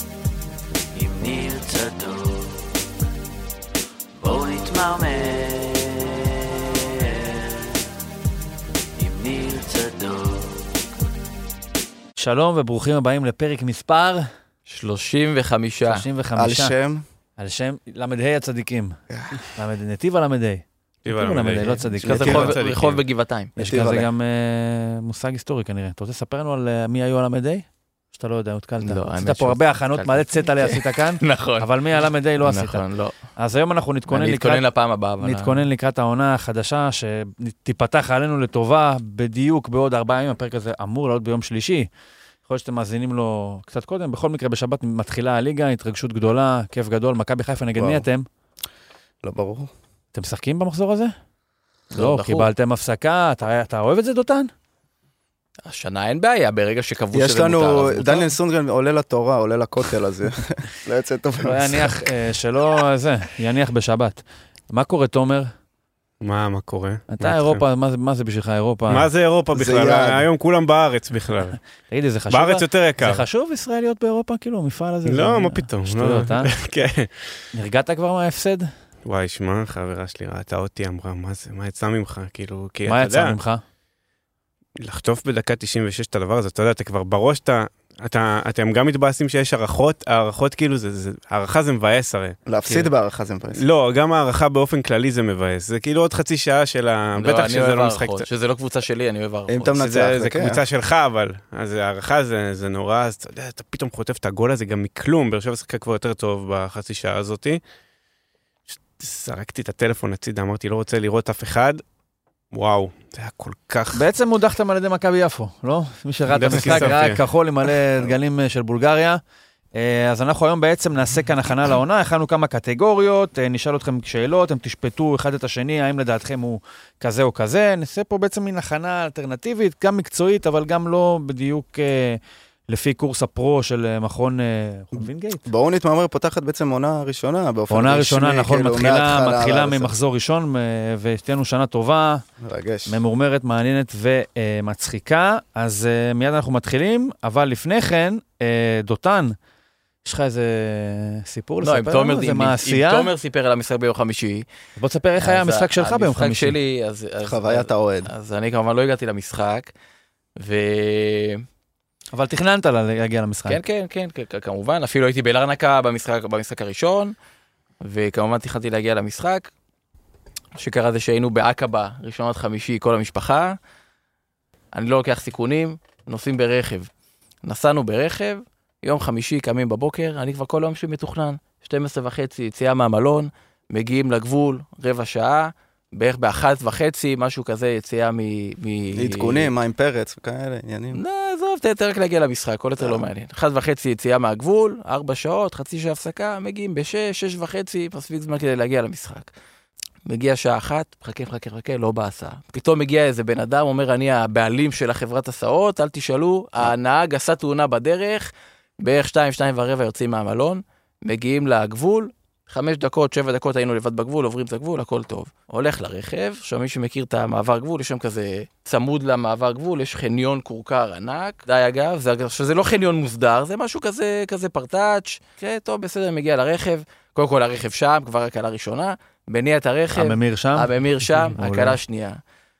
עם ניר צדוק בואו נתמרמר עם ניר צדוק שלום וברוכים הבאים לפרק מספר אה, 35. 35. על שם, על שם ל"ה הצדיקים. אה. למד- נתיב הל"ה. נתיב הל"ה, לא צדיק. יש כזה כן, רחוב- הצדיקים. רחוב בגבעתיים. יש נתיב כזה הל"ה. גם אה, מושג היסטורי כנראה. אתה רוצה לספר לנו על אה, מי היו הל"ה? שאתה לא יודע, הותקלת. לא, עשית האמת פה שלא. הרבה הכנות, התקלתי. מלא צטלה עשית כאן, נכון. אבל מי הל"ה לא עשית. נכון, לא. אז היום אנחנו נתכונן אני לקראת... אתכונן לפעם הבאה. אבל- נתכונן לקראת העונה החדשה שתיפתח עלינו לטובה בדיוק בעוד ארבעה ימים, הפרק הזה אמור לעלות ביום שלישי. יכול להיות שאתם מאזינים לו קצת קודם, בכל מקרה בשבת מתחילה הליגה, התרגשות גדולה, כיף גדול, מכבי חיפה נגד מי וואו. אתם? לא ברור. אתם משחקים במחזור הזה? לא, לא, דחו. קיבלתם הפסקה, אתה אתה אוהב את זה דותן? השנה אין בעיה, ברגע שקבעו שזה מותר. יש לנו, אז מותר. דניאל סונגרן עולה לתורה, עולה לכותל, אז לא יוצא טוב. לא יניח, אה, שלא, זה, יניח בשבת. מה קורה, תומר? מה, מה קורה? אתה אירופה, מה זה- מה זה בשבילך אירופה? מה זה אירופה זה בכלל? יעד. היום כולם בארץ בכלל. תגיד לי, זה חשוב? בארץ יותר יקר. זה חשוב ישראל להיות באירופה? כאילו, המפעל הזה? לא, זה- מה פתאום. שטויות, לא. אה? כן. נרגעת כבר מההפסד? וואי, שמע, חברה שלי ראתה אותי, אמרה, מה זה, מה יצא ממך? כאילו, כי מה אתה יודע, יצא ממך? לחטוף בדקה 96 את הדבר הזה, אתה יודע, אתה כבר בראש, אתה... אתה, אתם גם מתבאסים שיש הערכות, הערכות כאילו, זה, זה, הערכה זה מבאס הרי. להפסיד בהערכה זה מבאס. לא, גם הערכה באופן כללי זה מבאס. זה כאילו עוד חצי שעה של ה... לא, בטח אני שזה אוהב לא משחק... הערכות. שזה לא קבוצה שלי, אני אוהב אם הערכות. אתה מנצח, זה, זה כן. קבוצה שלך, אבל. אז הערכה זה, זה נורא, אז אתה יודע, אתה פתאום חוטף את הגול הזה גם מכלום. באר שבע שיחקה כבר יותר טוב בחצי שעה הזאתי. פשוט זרקתי את הטלפון הצידה, אמרתי, לא רוצה לראות אף אחד. וואו, זה היה כל כך... בעצם הודחתם על ידי מכבי יפו, לא? מי שראה את דרך המשחק ראה קיסריה. כחול עם מלא דגלים אה, של בולגריה. אה, אז אנחנו היום בעצם נעשה כאן הכנה לעונה, הכנו כמה קטגוריות, אה, נשאל אתכם שאלות, אתם תשפטו אחד את השני, האם לדעתכם הוא כזה או כזה. נעשה פה בעצם מין הכנה אלטרנטיבית, גם מקצועית, אבל גם לא בדיוק אה, לפי קורס הפרו של אה, מכון אה, מכון וינגייט. בואו נתמרמר פותחת בעצם עונה ראשונה באופן רשמי. עונה ראשונה, נכון, כאילו, מתחילה, מההתחלה מתחילה לזה. ממחזור ראשון, אה, ושתהיה לנו שנה טובה. מרגש. ממורמרת, מעניינת ומצחיקה. אז אה, מיד אנחנו מתחילים, אבל לפני כן, אה, דותן, יש לך איזה סיפור לא, אם לספר תומר לנו? איזה אם- מעשייה? אם תומר סיפר על המשחק ביום חמישי. בוא תספר איך היה אז המשחק ה- שלך ביום המשחק חמישי. שלי, אז... אז- חוויית האוהד. אז אני כמובן לא הגעתי למשחק, ו... אבל תכננת לה- להגיע למשחק. כן, כן, כן, כ- כ- כמובן, אפילו הייתי באלרנקה במשחק, במשחק הראשון, וכמובן תכננתי להגיע למשחק. מה שקרה זה שהיינו בעקבה, ראשון עד חמישי, כל המשפחה. אני לא לוקח סיכונים, נוסעים ברכב. נסענו ברכב, יום חמישי קמים בבוקר, אני כבר כל יום שלי מתוכנן, 12 וחצי יציאה מהמלון, מגיעים לגבול, רבע שעה, בערך באחת וחצי, משהו כזה, יציאה מ... מ- עדכונים, מה עם פרץ וכאלה, עניינים. לא, עזוב, ת- תן רק להגיע למשחק, כל יותר לא מעניין. אחת וחצי יציאה מהגבול, ארבע שעות, חצי שעה הפסקה, מגיעים בשש, שש וחצי, מספיק זמן כדי להגיע למשחק. מגיע שעה אחת, מחכה, מחכה, מחכה, לא בהסעה. פתאום מגיע איזה בן אדם, אומר, אני הבעלים של החברת הסעות, אל תשאלו, הנהג עשה תאונה בדרך, בערך שתיים, שתיים ורבע יוצאים מהמלון, מגיעים לגבול, חמש דקות, שבע דקות היינו לבד בגבול, עוברים את הגבול, הכל טוב. הולך לרכב, עכשיו מי שמכיר את המעבר גבול, יש שם כזה צמוד למעבר גבול, יש חניון כורכר ענק, די אגב, זה, עכשיו זה לא חניון מוסדר, זה משהו כזה, כזה פרטאץ', כן, טוב, בסדר, מגיע לרכב, קודם כל הרכב שם, כבר הקלה ראשונה, מניע את הרכב, הממיר שם? אוקיי, הממיר שם, מעולה. אוקיי. הקלה שנייה.